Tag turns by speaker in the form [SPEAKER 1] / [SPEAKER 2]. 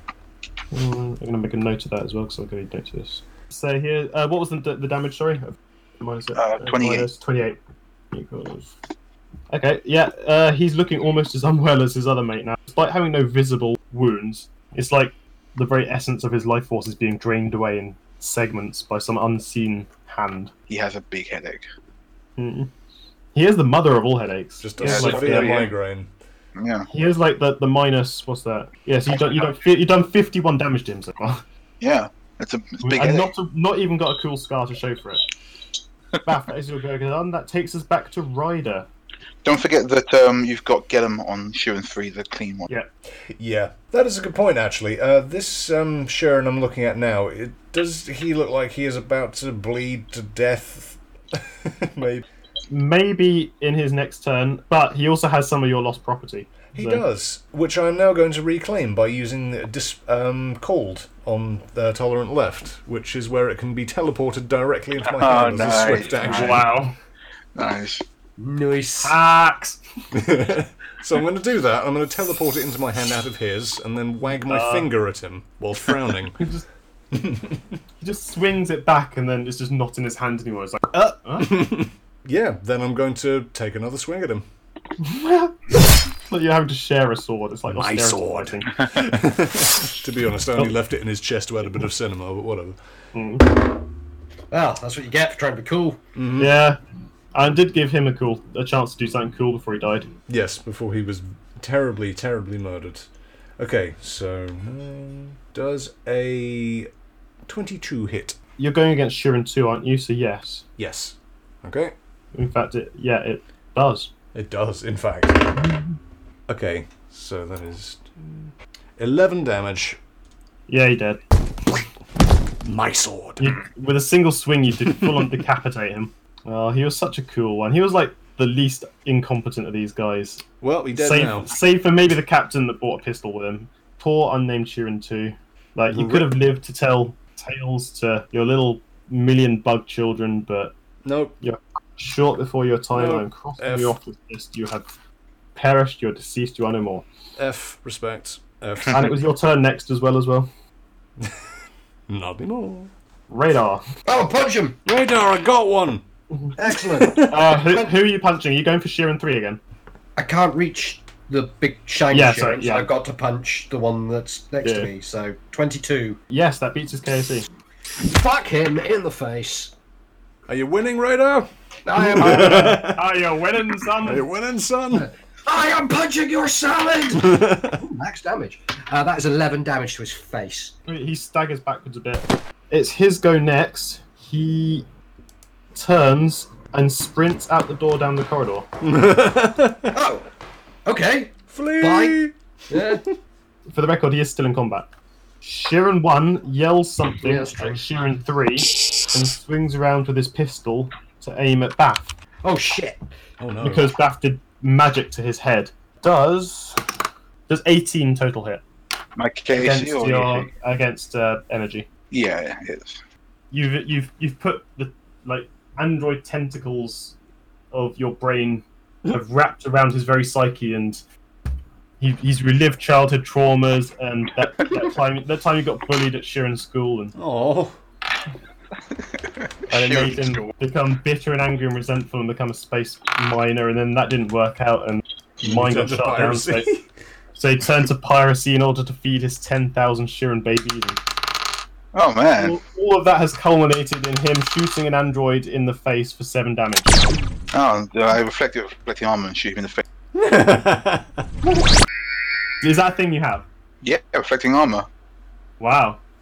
[SPEAKER 1] Mm, I'm gonna make a note of that as well because I'm gonna note this. So here, uh, what was the, the damage? Sorry, minus it.
[SPEAKER 2] Uh, 28.
[SPEAKER 1] minus Twenty-eight. Equals. Okay. Yeah. Uh, he's looking almost as unwell as his other mate now, despite having no visible wounds. It's like the very essence of his life force is being drained away in segments by some unseen hand.
[SPEAKER 2] He has a big headache.
[SPEAKER 1] Mm. He is the mother of all headaches.
[SPEAKER 3] Just a
[SPEAKER 1] He is
[SPEAKER 2] Yeah,
[SPEAKER 1] like
[SPEAKER 3] severe
[SPEAKER 1] the-
[SPEAKER 2] yeah.
[SPEAKER 3] migraine.
[SPEAKER 2] Yeah.
[SPEAKER 1] he is like the, the minus. What's that? Yes, you don't you don't you've done fifty one damage to him so far,
[SPEAKER 2] Yeah. It's a it's a big
[SPEAKER 1] and
[SPEAKER 2] headache.
[SPEAKER 1] not not even got a cool scar to show for it. Baff, that is your go done. That takes us back to Ryder.
[SPEAKER 2] Don't forget that um, you've got get 'em on Sheeran three, the clean one.
[SPEAKER 1] Yeah.
[SPEAKER 3] Yeah, that is a good point actually. Uh, this um, Sharon I'm looking at now, it, does he look like he is about to bleed to death? Maybe
[SPEAKER 1] Maybe in his next turn, but he also has some of your lost property.
[SPEAKER 3] he
[SPEAKER 1] So-
[SPEAKER 3] does, which I am now going to reclaim by using the dis- um, cold on the tolerant left, which is where it can be teleported directly into my
[SPEAKER 2] Oh,
[SPEAKER 3] hand as
[SPEAKER 2] nice,
[SPEAKER 3] a swift action.
[SPEAKER 1] Wow.
[SPEAKER 2] Nice.
[SPEAKER 4] Nice.
[SPEAKER 1] Axe.
[SPEAKER 3] So I'm going to do that. I'm going to teleport it into my hand out of his, and then wag my
[SPEAKER 1] Uh.
[SPEAKER 3] finger at him while frowning.
[SPEAKER 1] He just he just swings it back, and then it's just not in his hand anymore. It's like, uh, huh?
[SPEAKER 3] yeah, then I'm going to take another swing at him.
[SPEAKER 1] It's like you're having to share a sword. It's like
[SPEAKER 3] My
[SPEAKER 1] austerity
[SPEAKER 3] sword.
[SPEAKER 1] fighting.
[SPEAKER 3] To be honest, I only left it in his chest to add a bit of cinema, but whatever.
[SPEAKER 5] Well, Ah, that's what you get for trying to be cool.
[SPEAKER 1] Yeah, and did give him a cool a chance to do something cool before he died.
[SPEAKER 3] Yes, before he was terribly, terribly murdered. Okay, so um, does a twenty-two hit?
[SPEAKER 1] You're going against Sheeran too, aren't you? So yes.
[SPEAKER 3] Yes. Okay.
[SPEAKER 1] In fact, it yeah it does.
[SPEAKER 3] It does, in fact. Okay, so that is 11 damage.
[SPEAKER 1] Yeah, you're dead.
[SPEAKER 3] My sword.
[SPEAKER 1] You, with a single swing, you did full on decapitate him. Oh, he was such a cool one. He was like the least incompetent of these guys.
[SPEAKER 3] Well, he dead
[SPEAKER 1] save,
[SPEAKER 3] now.
[SPEAKER 1] save for maybe the captain that brought a pistol with him. Poor unnamed Sheeran too. Like you could have lived to tell tales to your little million bug children, but
[SPEAKER 3] Nope.
[SPEAKER 1] short before your time,
[SPEAKER 3] No,
[SPEAKER 1] I'm crossing
[SPEAKER 3] F.
[SPEAKER 1] you off with this. You have perished. You're deceased. You are no more.
[SPEAKER 3] F. Respect. F.
[SPEAKER 1] And it was your turn next as well as well.
[SPEAKER 3] Not anymore.
[SPEAKER 1] Radar.
[SPEAKER 5] Oh, punch him!
[SPEAKER 3] Radar, I got one!
[SPEAKER 5] Excellent.
[SPEAKER 1] Uh, who, who are you punching? Are you going for Sheeran three again?
[SPEAKER 5] I can't reach the big shiny
[SPEAKER 1] Yeah,
[SPEAKER 5] yeah,
[SPEAKER 1] sorry, yeah.
[SPEAKER 5] I've got to punch the one that's next
[SPEAKER 1] Yeah.
[SPEAKER 5] to me. So twenty-two.
[SPEAKER 1] Yes, that beats his KOC.
[SPEAKER 5] Fuck him in the face.
[SPEAKER 3] Are you winning, Radar?
[SPEAKER 5] I am.
[SPEAKER 1] Ah, you're winning, son.
[SPEAKER 3] Are you winning, son?
[SPEAKER 5] I am punching your salad. Max damage. Uh, that is eleven damage to his face.
[SPEAKER 1] He staggers backwards a bit. It's his go next. He turns and sprints out the door down the corridor.
[SPEAKER 5] Oh, okay.
[SPEAKER 3] Flee!
[SPEAKER 5] Bye. Yeah.
[SPEAKER 1] For the record, he is still in combat. Sheeran 1 yells something
[SPEAKER 5] Yeah,
[SPEAKER 1] at
[SPEAKER 5] that's true.
[SPEAKER 1] Sheeran 3 and swings around with his pistol to aim at Bath
[SPEAKER 5] Oh shit.
[SPEAKER 3] Oh no.
[SPEAKER 1] because Bath did magic to his head. Does. Does 18 total hit
[SPEAKER 2] My
[SPEAKER 1] against,
[SPEAKER 2] KC or
[SPEAKER 1] your,
[SPEAKER 2] EAC?
[SPEAKER 1] against uh, energy?
[SPEAKER 2] Yeah, yeah, it's
[SPEAKER 1] you've you've you've put the like android tentacles of your brain have wrapped around his very psyche and he, he's relived childhood traumas and that, that time that time he got bullied at Sheeran school and,
[SPEAKER 3] Oh.
[SPEAKER 1] and it made
[SPEAKER 2] Sheeran
[SPEAKER 1] him
[SPEAKER 2] school.
[SPEAKER 1] become bitter and angry and resentful and become a space miner and then that didn't work out and mine got
[SPEAKER 3] Turns to
[SPEAKER 1] shut down so,
[SPEAKER 3] piracy.
[SPEAKER 1] so he turned to piracy in order to feed his 10,000 Sheeran babies and
[SPEAKER 2] Oh man.
[SPEAKER 1] all, all of that has culminated in him shooting an android in the face for 7 damage
[SPEAKER 2] Oh, I reflected reflecting armor and shoot him in the face.
[SPEAKER 1] Is that a thing you have?
[SPEAKER 2] Yeah, reflecting armor.
[SPEAKER 1] Wow.